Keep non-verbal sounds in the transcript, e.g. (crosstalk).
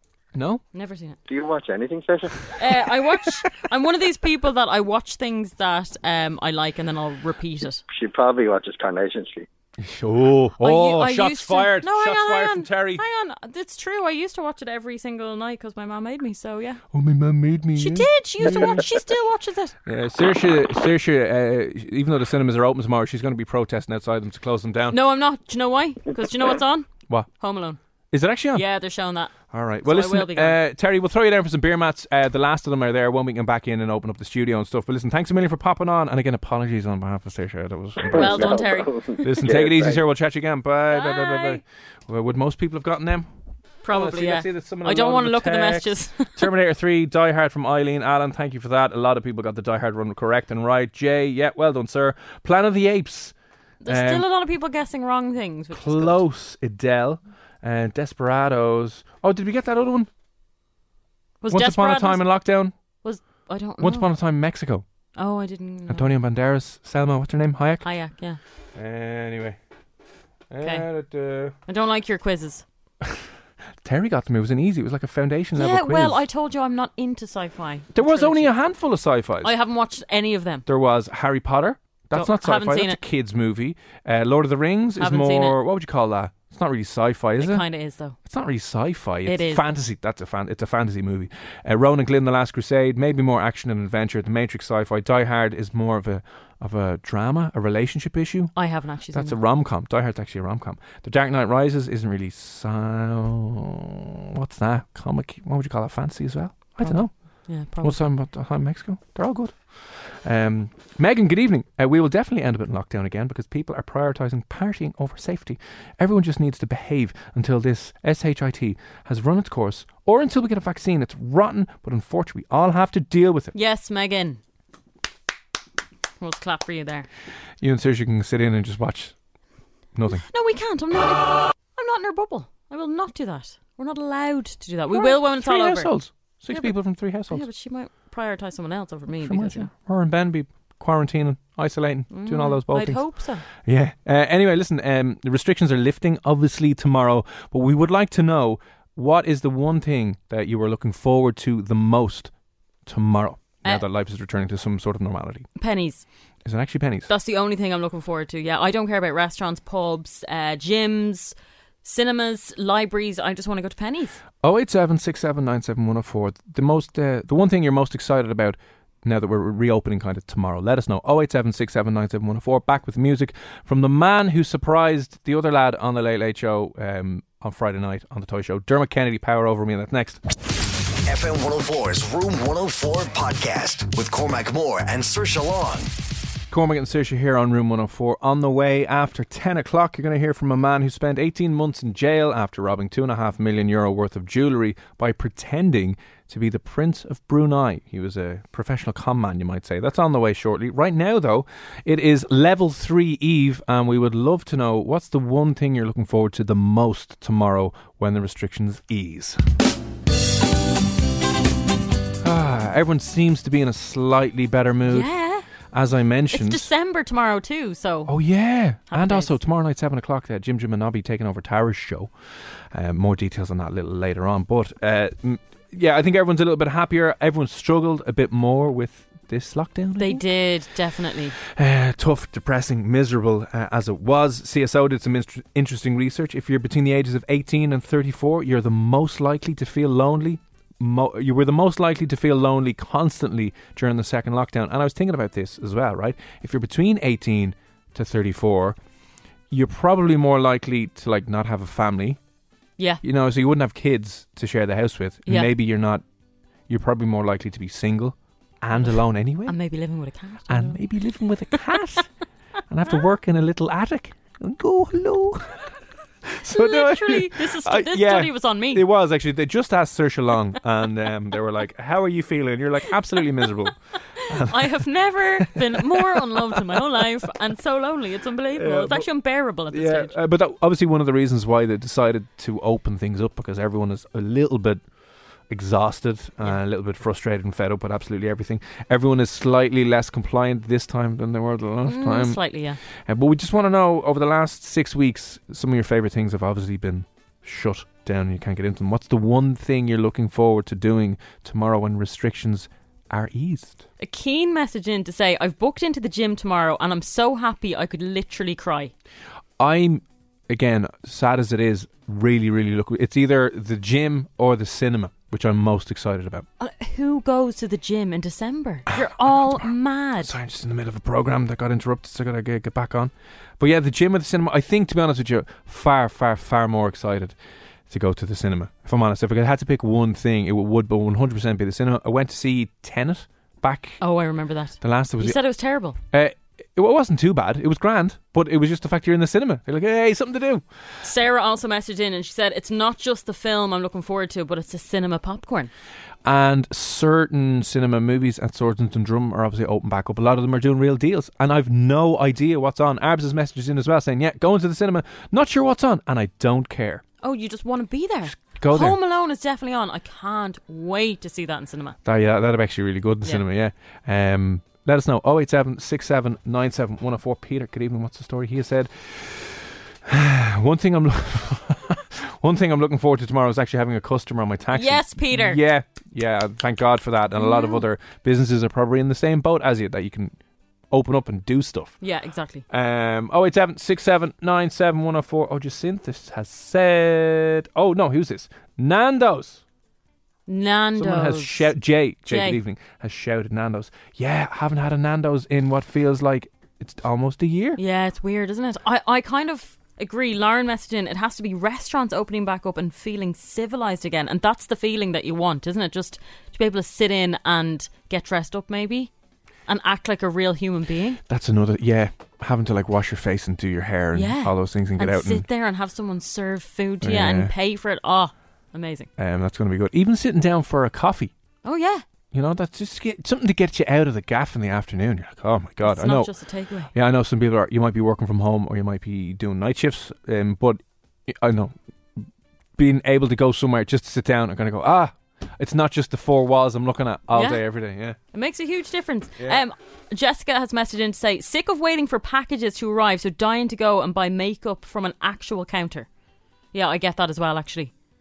No, Never seen it. Do you watch anything, Sasha? Uh, I watch. (laughs) I'm one of these people that I watch things that um, I like and then I'll repeat it. She probably watches Carnation Street. Oh, I u- oh I shots used to- fired. No, hang shots on, fired hang from on. Terry. Hang on, it's true. I used to watch it every single night because my mom made me. So yeah, Oh, my mum made me. she yeah. did. She used to watch. She still watches it. Yeah, Uh, Saoirse, Saoirse uh, even though the cinemas are open tomorrow, she's going to be protesting outside them to close them down. No, I'm not. Do you know why? Because do you know what's on? What? Home Alone. Is it actually on? Yeah, they're showing that. All right. So Well, I listen, will be uh, gone. Terry, we'll throw you down for some beer mats. Uh, the last of them are there when we can back in and open up the studio and stuff. But listen, thanks a million for popping on. And again, apologies on behalf of Saoirse. That (laughs) was Well done, No. Terry. Listen, take it Yeah, easy, right. sir. We'll chat you again. Bye. Bye. Bye. Bye. bye. Bye. Well, would most people have gotten them? Probably. see- yeah. I see that someone I don't along want the to look at the text. (laughs) messages. (laughs) Terminator 3, Die Hard from Eileen Allen. Thank you for that. A lot of people got the Die Hard run correct and right. Jay, yeah, well done, sir. Plan of the Apes. There's Um, still a lot of people guessing wrong things. Which is good. Close, Adele. And Desperados. Oh, did we get that other one? Was Once upon a Desperados- time in lockdown. was I don't know. Once upon a time in Mexico. oh, I didn't. Know. Antonio Banderas, Selma, what's her name? Hayek. Hayek. Yeah. Anyway. Okay. Uh, I don't like your quizzes. Terry got them. It was an easy. It was like a foundation level yeah. quiz. Well, I told you I'm not into sci-fi. there was only I a handful of sci-fi's. I haven't watched any of them. there was Harry Potter. That's Don't- not sci-fi. Oh, haven't That's seen a it. kids movie. Uh, Lord of the Rings is Haven't seen more. it. What would you call that? It's not really sci-fi, is it? it kind of is though. It's not really sci-fi. It's It is. fantasy. That's a fan. It's a fantasy movie. Uh, Ronan Glynn, The Last Crusade, maybe more action and adventure. The Matrix sci-fi. Die Hard is more of a of a drama, a relationship issue. I haven't actually. That's a seen rom com. Die Hard's actually a rom com. The Dark Knight Rises isn't really sci. What's that comic? What would you call that? Fantasy as well? I don't know. it. Yeah. Probably. What's time about the time in Mexico? They're all good. Um, Megan, good evening. Uh, we will definitely end up in lockdown again because people are prioritising partying over safety. Everyone just needs to behave until this SHIT has run its course or until we get a vaccine. It's rotten, but unfortunately, we all have to deal with it. Yes, Megan. We'll clap for you there. You and Sergio can sit in and just watch nothing. No, we can't. I'm not. I'm not in her bubble. I will not do that. We're not allowed to do that. Uh, We will when it's three all over. households. Six Yeah, but- people from three households. Yeah, but she might prioritize someone else over me Can because. imagine. Her and Ben be quarantining, isolating, doing all those bold Mm, I'd things. hope so. Yeah. Uh, anyway, listen, um, the restrictions are lifting obviously tomorrow, but we would like to know what is the one thing that you are looking forward to the most tomorrow now Uh, that life is returning to some sort of normality? Pennies. Is it actually pennies? That's the only thing I'm looking forward to. Yeah, I don't care about restaurants, pubs, uh, gyms, cinemas, libraries. I just want to go to pennies. Oh eight seven six seven nine seven one zero four. The most, uh, the one thing you're most excited about now that we're reopening, kind of tomorrow. Let us know. Oh eight seven six seven nine seven one zero four. Back with music from the man who surprised the other lad on the Late Late Show um, on Friday night on the Toy Show. Dermot Kennedy, power over me, and that's next. FM 104's Room 104 podcast with Cormac Moore and Sir Long. Cormac and Saoirse here on Room 104. On the way after 10 o'clock, you're going to hear from a man who spent 18 months in jail after robbing 2.5 million euro worth of jewellery by pretending to be the Prince of Brunei. He was a professional con man, you might say. That's on the way shortly. Right now, though, it is level three Eve, and we would love to know what's the one thing you're looking forward to the most tomorrow when the restrictions ease. Ah, everyone seems to be in a slightly better mood. Yeah. As I It's mentioned. December tomorrow too, so Oh yeah, Happy and days. also tomorrow night seven o'clock, uh, Jim Jim and Nobby taking over Tara's show. Uh, more details on that a little later on, but uh, m- yeah, I think everyone's a little bit happier. Everyone struggled a bit more with this lockdown. I they think. did definitely. Uh, tough, depressing, miserable uh, as it was. CSO did some inst- interesting research. If you're between the ages of 18 and 34, you're the most likely to feel lonely. Mo- you were the most likely to feel lonely constantly during the second lockdown. And I was thinking about this as well, right? If you're between 18 to 34, you're probably more likely to like not have a family, Yeah. you know, so you wouldn't have kids to share the house with. And Yeah. Maybe you're not. You're probably more likely to be single and alone anyway And maybe living with a cat. I and don't (laughs) know. maybe living with a cat and have to work in a little attic and go hello. So no, (laughs) Literally, this, is, I- this yeah, study was on me. It was actually. They just asked Saoirse Long, and um, they were like, "How are you feeling?" You're like, "Absolutely miserable." I have never been more unloved in my whole life and so lonely. It's unbelievable. Yeah, it's but- actually unbearable (laughs) at this yeah, stage. uh, but that, obviously one of the reasons why they decided to open things up because everyone is a little bit exhausted, uh, a little bit frustrated and fed up with absolutely everything. Everyone is slightly less compliant this time than they were the last Mm, time. slightly, yeah. Uh, but we just want to know over the last six weeks, some of your favourite things have obviously been shut down and you can't get into them. What's the one thing you're looking forward to doing tomorrow when restrictions are eased? A keen message in to say I've booked into the gym tomorrow and I'm so happy I could literally cry. I'm, again, sad as it is, really, really looking. It's either the gym or the cinema, which I'm most excited about. Uh, who goes to the gym (sighs) in December? You're all mad. Sorry, I'm just in the middle of a program that got interrupted, so I gotta get, get back on. But yeah, the gym or the cinema. I think, to be honest with you, far, far, far more excited to go to the cinema. If I'm honest, if I had to pick one thing, it would, but 100% be the cinema. I went to see Tenet back. Oh, I remember that. The last that was You said it was terrible. uh, it wasn't too bad. It was grand, but it was just the fact you're in the cinema. You're like, hey, something to do. Sarah also messaged in and she said it's not just the film I'm looking forward to, but it's the cinema popcorn. and certain cinema movies at Swords and Drum are obviously open back up. A lot of them are doing real deals, and I've no idea what's on. Arbs' messages in as well saying, "Yeah, going to the cinema, not sure what's on, and I don't care." Oh, you just want to be there. Go there. Home Alone is definitely on. I can't wait to see that in cinema. That, yeah, that'd be actually really good in the Yeah. cinema. Yeah. Um, let us know 087 67 97 104. Peter, good evening. What's the story? He has said, (sighs) "One thing I'm." Lo- (laughs) One thing I'm looking forward to tomorrow is actually having a customer on my taxi. Yes, Peter. Mm-hmm. Yeah, yeah. Thank God for that. And a lot of other businesses are probably in the same boat as you that you can open up and do stuff. Yeah, exactly. Um, 087 67 97 104. Oh, Jacinthus has said. Oh, no, who's this? Nando's. Nando's. Someone has shout Jay, Jay, Jay. good evening, has shouted Nando's. Yeah, haven't had a Nando's in what feels like it's almost a year. Yeah, it's weird, isn't it? I, I kind of agree. Lauren messaged in, it has to be restaurants opening back up and feeling civilized again. And that's the feeling that you want, isn't it? Just to be able to sit in and get dressed up, maybe, and act like a real human being. That's another yeah, having to like wash your face and do your hair and yeah. all those things and get out sit and there and have someone serve food to you Yeah. and pay for it. Oh, amazing. um, that's going to be good. Even sitting down for a coffee, Oh, yeah. you know, that's just get, something to get you out of the gaff in the afternoon. You're like, oh my god, it's I not know. just a takeaway. yeah, I know some people are. You might be working from home or you might be doing night shifts, um, but I know being able to go somewhere just to sit down and kind of go ah. It's not just the four walls I'm looking at all Yeah. day, every day. Yeah. It makes a huge difference. Yeah. Um, Jessica has messaged in to say, sick of waiting for packages to arrive, so dying to go and buy makeup from an actual counter. Yeah, I get that as well, actually.